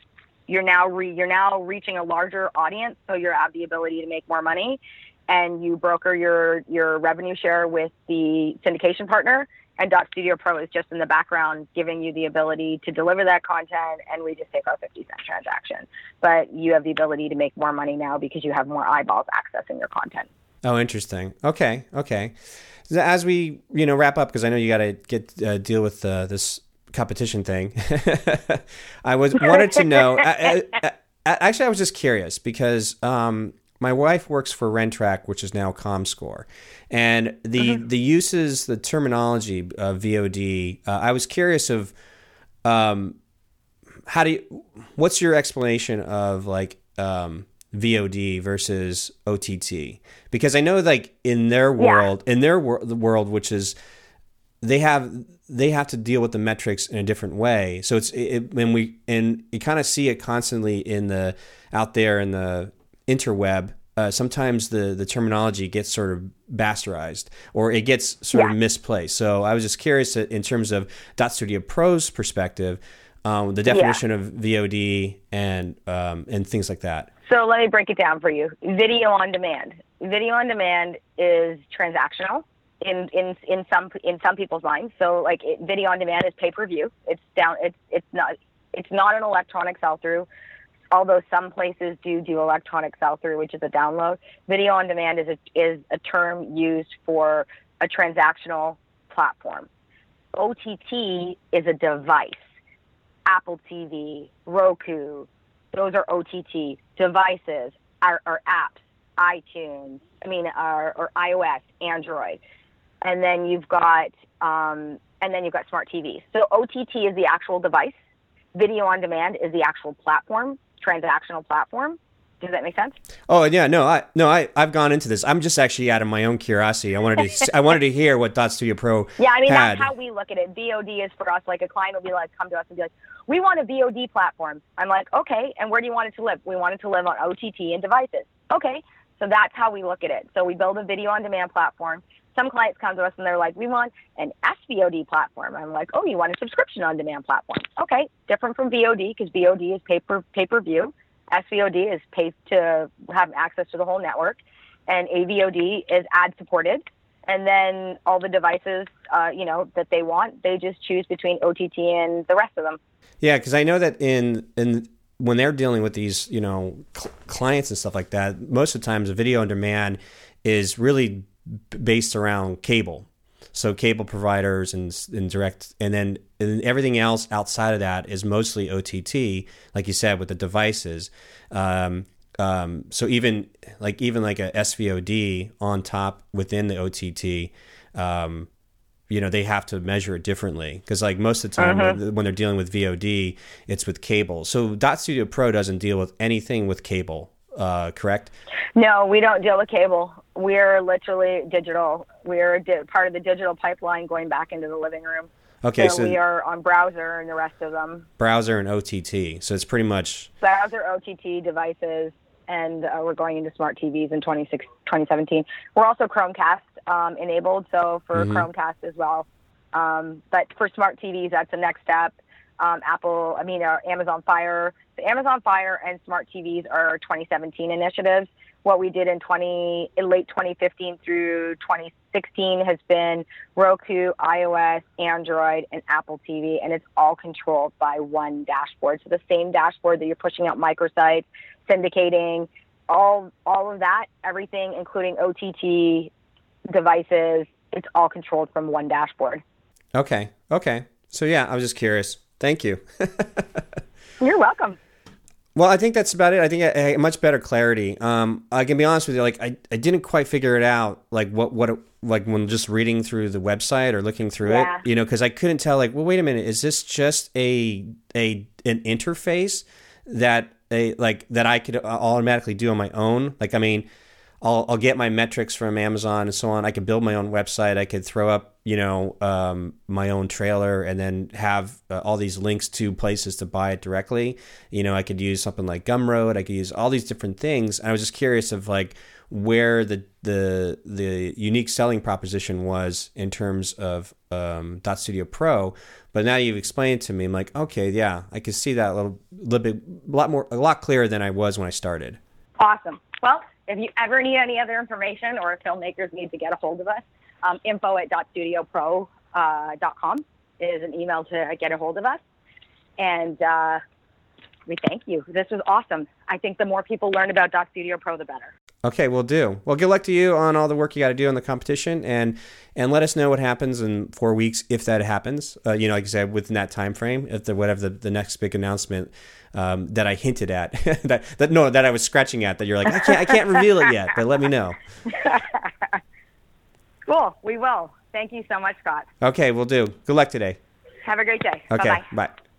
you're now re, you're now reaching a larger audience, so you have the ability to make more money, and you broker your your revenue share with the syndication partner. And Dot Studio Pro is just in the background giving you the ability to deliver that content, and we just take our 50 cent transaction. But you have the ability to make more money now because you have more eyeballs accessing your content. Oh, interesting. Okay, okay. As we you know wrap up, because I know you got to get uh, deal with uh, this competition thing. I was wanted to know. I, I, I, actually, I was just curious because um, my wife works for Rentrak, which is now ComScore, and the mm-hmm. the uses, the terminology of VOD. Uh, I was curious of um, how do you, what's your explanation of like um, VOD versus OTT? Because I know like in their world, yeah. in their wor- the world, which is they have they have to deal with the metrics in a different way. So it's it, when we and you kind of see it constantly in the out there in the interweb. Uh, sometimes the the terminology gets sort of bastardized or it gets sort yeah. of misplaced. So I was just curious in terms of Dot Studio Pro's perspective, um, the definition yeah. of VOD and um, and things like that. So let me break it down for you. Video on demand. Video on demand is transactional in in in some in some people's minds. So like it, video on demand is pay per view. It's down. It's it's not it's not an electronic sell through. Although some places do do electronic sell through, which is a download. Video on demand is a is a term used for a transactional platform. OTT is a device. Apple TV, Roku, those are OTT devices, are, are apps, iTunes, I mean, are, or iOS, Android and then you've got um, and then you've got smart TVs. So OTT is the actual device. Video on demand is the actual platform, transactional platform. Does that make sense? Oh yeah, no, I no, I I've gone into this. I'm just actually out of my own curiosity. I wanted to I wanted to hear what Dot Studio Pro. Yeah, I mean had. that's how we look at it. VOD is for us like a client will be like come to us and be like, we want a VOD platform. I'm like, okay, and where do you want it to live? We want it to live on OTT and devices. Okay, so that's how we look at it. So we build a video on demand platform some clients come to us and they're like, we want an SVOD platform. I'm like, oh, you want a subscription on demand platform? Okay, different from VOD because VOD is pay per pay per view. SVOD is pay to have access to the whole network, and AVOD is ad supported. And then all the devices, uh, you know, that they want, they just choose between OTT and the rest of them. Yeah, because I know that in in when they're dealing with these, you know, cl- clients and stuff like that, most of the times, video on demand is really based around cable. So cable providers and, and direct, and then and everything else outside of that is mostly OTT, like you said, with the devices. Um, um, so even like even like a SVOD on top within the OTT, um, you know they have to measure it differently because like most of the time uh-huh. when, when, they're dealing with VOD, it's with cable. So Dot Studio Pro doesn't deal with anything with cable uh, correct? No, we don't deal with cable. We're literally digital. We're di- part of the digital pipeline going back into the living room. Okay, so, so, we are on browser and the rest of them. Browser and OTT. So it's pretty much browser, OTT devices, and uh, we're going into smart TVs in 2017. We're also Chromecast um, enabled, so for mm-hmm. Chromecast as well. Um, but for smart TVs, that's the next step um, Apple, I mean, uh, Amazon Fire. The Amazon Fire and smart TVs are 2017 initiatives. What we did in 20, in late 2015 through 2016 has been Roku, iOS, Android, and Apple TV, and it's all controlled by one dashboard. So the same dashboard that you're pushing out microsites, syndicating, all all of that, everything, including OTT devices, it's all controlled from one dashboard. Okay. Okay. So yeah, I was just curious. Thank you. You're welcome. Well, I think that's about it. I think I, I much better clarity. Um, I can be honest with you, like I, I didn't quite figure it out, like what what it, like when just reading through the website or looking through yeah. it, you know, because I couldn't tell. Like, well, wait a minute, is this just a a an interface that a like that I could automatically do on my own? Like, I mean, I'll I'll get my metrics from Amazon and so on. I could build my own website. I could throw up you know um, my own trailer and then have uh, all these links to places to buy it directly. You know i could use something like gumroad. I could use all these different things. I was just curious of like where the the the unique selling proposition was in terms of um, dot studio pro. But now you've explained it to me i'm like okay yeah i can see that a little, little bit a lot more a lot clearer than i was when i started. Awesome. Well if you ever need any other information or if filmmakers need to get a hold of us um, info at dotstudiopro.com uh, is an email to get a hold of us. And uh, we thank you. This was awesome. I think the more people learn about Dot Studio Pro, the better. Okay, we'll do. Well, good luck to you on all the work you got to do on the competition, and and let us know what happens in four weeks if that happens. Uh, you know, like I said, within that time frame, if the whatever the, the next big announcement um, that I hinted at, that that no, that I was scratching at, that you're like, I can't I can't reveal it yet, but let me know. cool, we will. Thank you so much, Scott. Okay, we'll do. Good luck today. Have a great day. Okay, Bye-bye. bye.